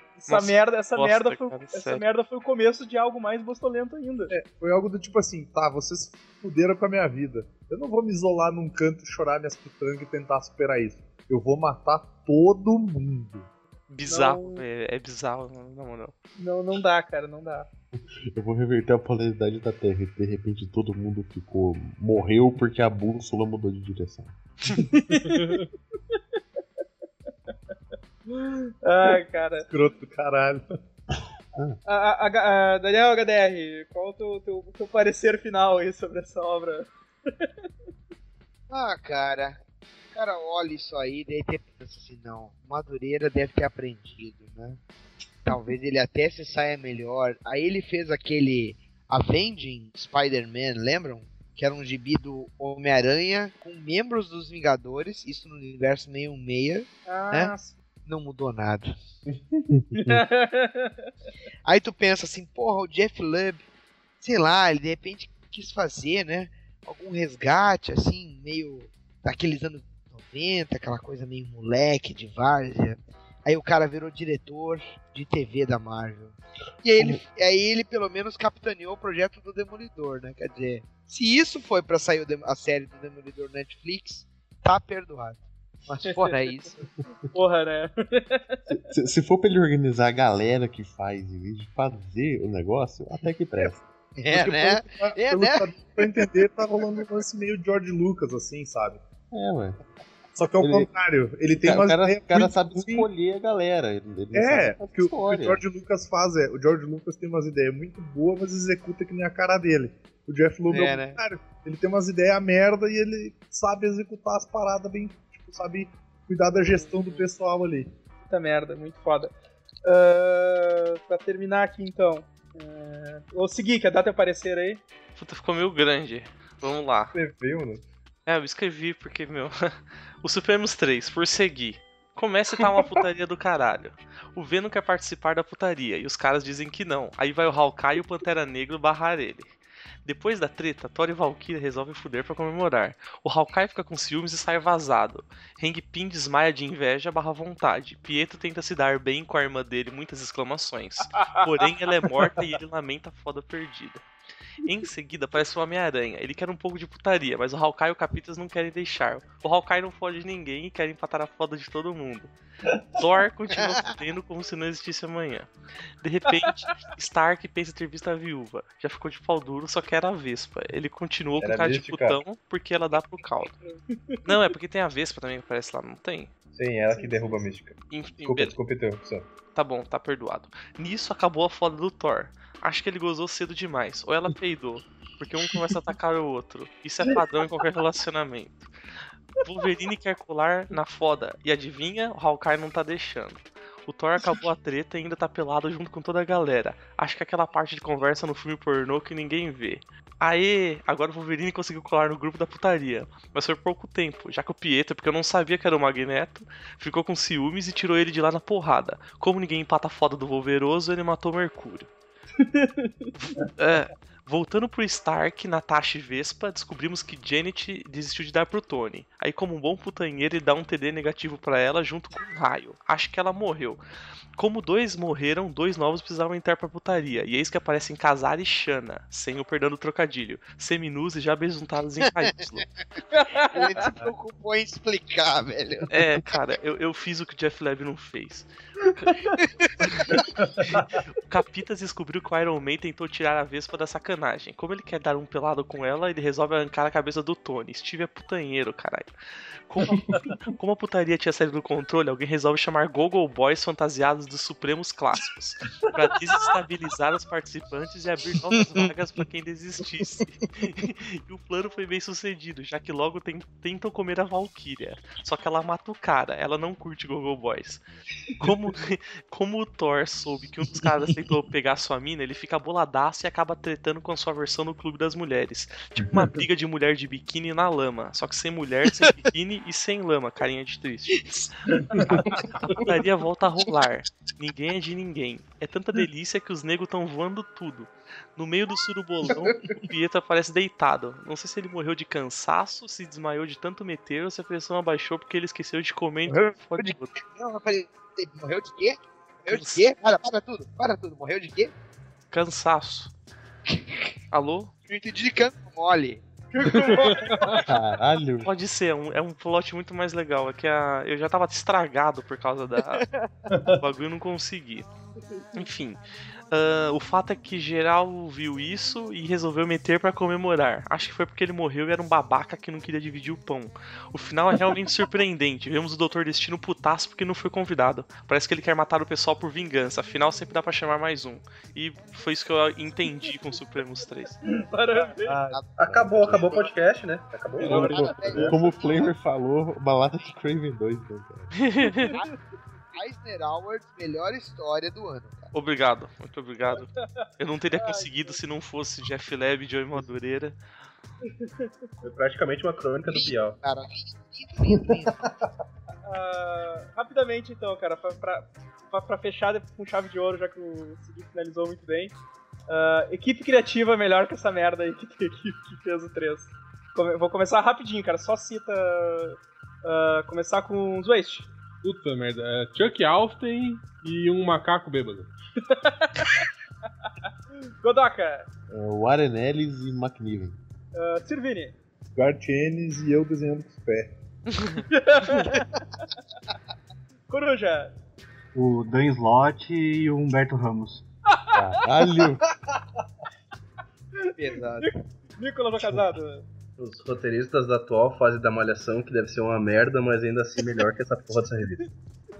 essa Nossa, merda, essa bosta, merda, foi, cara, essa sério. merda foi o começo de algo mais bostolento ainda. Foi algo do tipo assim, tá, vocês fuderam com a minha vida. Eu não vou me isolar num canto, chorar minhas pitangas e tentar superar isso. Eu vou matar todo mundo. Bizarro, é, é bizarro, mano, na moral. Não, não dá, cara, não dá. Eu vou reverter a polaridade da Terra e de repente todo mundo ficou. morreu porque a bússola mudou de direção. Ai, cara. Escroto do caralho. A, a- a- a- Daniel HDR, qual o teu, teu, teu parecer final aí sobre essa obra? Ah, cara. Cara, olha isso aí, daí você pensa assim, não, Madureira deve ter aprendido, né? Talvez ele até se saia melhor. Aí ele fez aquele Avenging Spider-Man, lembram? Que era um gibi do Homem-Aranha com membros dos Vingadores, isso no universo 616, né? Não mudou nada. Aí tu pensa assim, porra, o Jeff Lubb, sei lá, ele de repente quis fazer, né? Algum resgate, assim, meio daqueles anos 90, aquela coisa meio moleque de várzea. Aí o cara virou diretor de TV da Marvel. E aí ele, aí ele pelo menos capitaneou o projeto do Demolidor, né? Quer dizer, se isso foi pra sair o Dem- a série do Demolidor Netflix, tá perdoado. Mas fora isso. Porra, né? Se, se for pra ele organizar a galera que faz em vez de fazer o negócio, até que presta. É, Porque né? pelo- É, pelo né? que dá Pra entender, tá rolando um lance meio George Lucas, assim, sabe? É, ué. Só que ao Ele- contrário, ele tem o cara, umas o cara, ideias o cara muito sabe ruins. escolher a galera. Ele, ele É, sabe fazer que o, que o história. George Lucas faz é, o George Lucas tem umas ideias muito boas, mas executa que nem a cara dele. O Jeff Loeb é, É, o né? contrário. Ele tem umas ideias merda e ele sabe executar as paradas bem, tipo, sabe cuidar da gestão do pessoal ali. Puta merda, muito foda. Ah, pra terminar aqui então. ah, Ô, Segui, quer dar teu parecer aí? Puta, ficou meio grande. Vamos lá. Escreveu, né? É, eu escrevi porque, meu. o Supremos 3, por seguir. Começa e tá uma putaria do caralho. O Venom quer participar da putaria e os caras dizem que não. Aí vai o Hawkeye e o Pantera Negro barrar ele. Depois da treta, Thor e Valkyrie resolvem fuder pra comemorar. O Hawkeye fica com ciúmes e sai vazado. Hengpin desmaia de inveja barra vontade. Pietro tenta se dar bem com a irmã dele, muitas exclamações. Porém, ela é morta e ele lamenta a foda perdida. Em seguida, aparece o Homem-Aranha. Ele quer um pouco de putaria, mas o Hawkeye e o Capitães não querem deixar. O Hawkeye não fode ninguém e quer empatar a foda de todo mundo. Thor continua fudendo como se não existisse amanhã. De repente, Stark pensa ter visto a viúva. Já ficou de pau duro, só que era a Vespa. Ele continuou com Era cara de mística? putão porque ela dá pro caldo. Não, é porque tem a Vespa também que aparece lá, não tem? Sim, ela que derruba a mística. Enfim, Desculpa, beleza. desculpa, interrupção. Tá bom, tá perdoado. Nisso acabou a foda do Thor. Acho que ele gozou cedo demais, ou ela peidou, porque um começa a atacar o outro. Isso é padrão em qualquer relacionamento. Wolverine quer colar na foda, e adivinha? O Hawkeye não tá deixando. O Thor acabou a treta e ainda tá pelado junto com toda a galera. Acho que é aquela parte de conversa no filme pornô que ninguém vê. Aê, agora o Wolverine conseguiu colar no grupo da putaria. Mas foi por pouco tempo, já que o Pietro, porque eu não sabia que era o Magneto, ficou com ciúmes e tirou ele de lá na porrada. Como ninguém empata a foda do Wolveroso, ele matou Mercúrio. É, Voltando pro Stark, Natasha e Vespa, descobrimos que Janet desistiu de dar pro Tony. Aí, como um bom putanheiro, ele dá um TD negativo para ela junto com um raio. Acho que ela morreu. Como dois morreram, dois novos precisavam entrar pra putaria. E eis que aparecem Kazar e Shana, sem o perdão do trocadilho. Seminus e já besuntados em Caíslo. Ele se preocupou em explicar, velho. É, cara, eu, eu fiz o que o Jeff Levy não fez. o Capitas descobriu que o Iron Man tentou tirar a Vespa da sacanagem. Como ele quer dar um pelado com ela, ele resolve arrancar a cabeça do Tony. Steve é putanheiro, caralho. Como, como a putaria tinha saído do controle, alguém resolve chamar Google Boys fantasiados dos Supremos Clássicos para desestabilizar os participantes e abrir novas vagas para quem desistisse. e o plano foi bem sucedido, já que logo tem- tentam comer a Valkyria. Só que ela mata o cara, ela não curte Google Boys. Como, como o Thor soube que um dos caras tentou pegar sua mina, ele fica boladaço e acaba tretando com a sua versão no Clube das Mulheres. Tipo uma briga de mulher de biquíni na lama. Só que sem mulher, sem biquíni e sem lama, carinha de triste. A putaria volta a rolar. Ninguém é de ninguém. É tanta delícia que os negros estão voando tudo. No meio do surubolão, o Pietro aparece deitado. Não sei se ele morreu de cansaço, se desmaiou de tanto meter ou se a pressão abaixou porque ele esqueceu de comer. Fode- Não, eu falei, morreu de quê? Morreu de quê? Para, para tudo, para tudo. Morreu de quê? Cansaço. Alô? Eu entendi de canto mole. Caralho. Pode ser, é um, é um plot muito mais legal. É que a, eu já tava estragado por causa da, do bagulho e não consegui. Enfim, ah, o fato é que geral viu isso e resolveu meter pra comemorar. Acho que foi porque ele morreu e era um babaca que não queria dividir o pão. O final é realmente surpreendente. Vemos o Doutor Destino putaço porque não foi convidado. Parece que ele quer matar o pessoal por vingança. Afinal, sempre dá pra chamar mais um. E foi isso que eu entendi com o Supremos 3. Parabéns. Acabou, acabou o podcast, né? Acabou Como- Como o Flamer falou, uma lata de Craven 2. né, cara? Eisner Awards, melhor história do ano. Obrigado, muito obrigado. Eu não teria conseguido se não fosse Jeff Leb e Joey Madureira. Foi praticamente uma crônica do Bial. Cara, Ah, rapidamente então, cara, pra, pra, pra- pra fechar com chave de ouro, já que o Cid finalizou muito bem. Ah, equipe criativa é melhor que essa merda aí que, que, que fez o 3. Come- vou começar rapidinho, cara, só cita. ah, começar com os Waste. Puta merda. É Chuck Austin e um macaco bêbado. Godoka, É, o Warren Ellis e McNiven. ah, Sirvini. Gartienes e eu desenhando com os pés. Coruja. O Dan Slott e o Humberto Ramos. Caralho! Pesado. Nicolas o Casado. Os roteiristas da atual fase da Malhação, que deve ser uma merda, mas ainda assim melhor que essa porra dessa revista.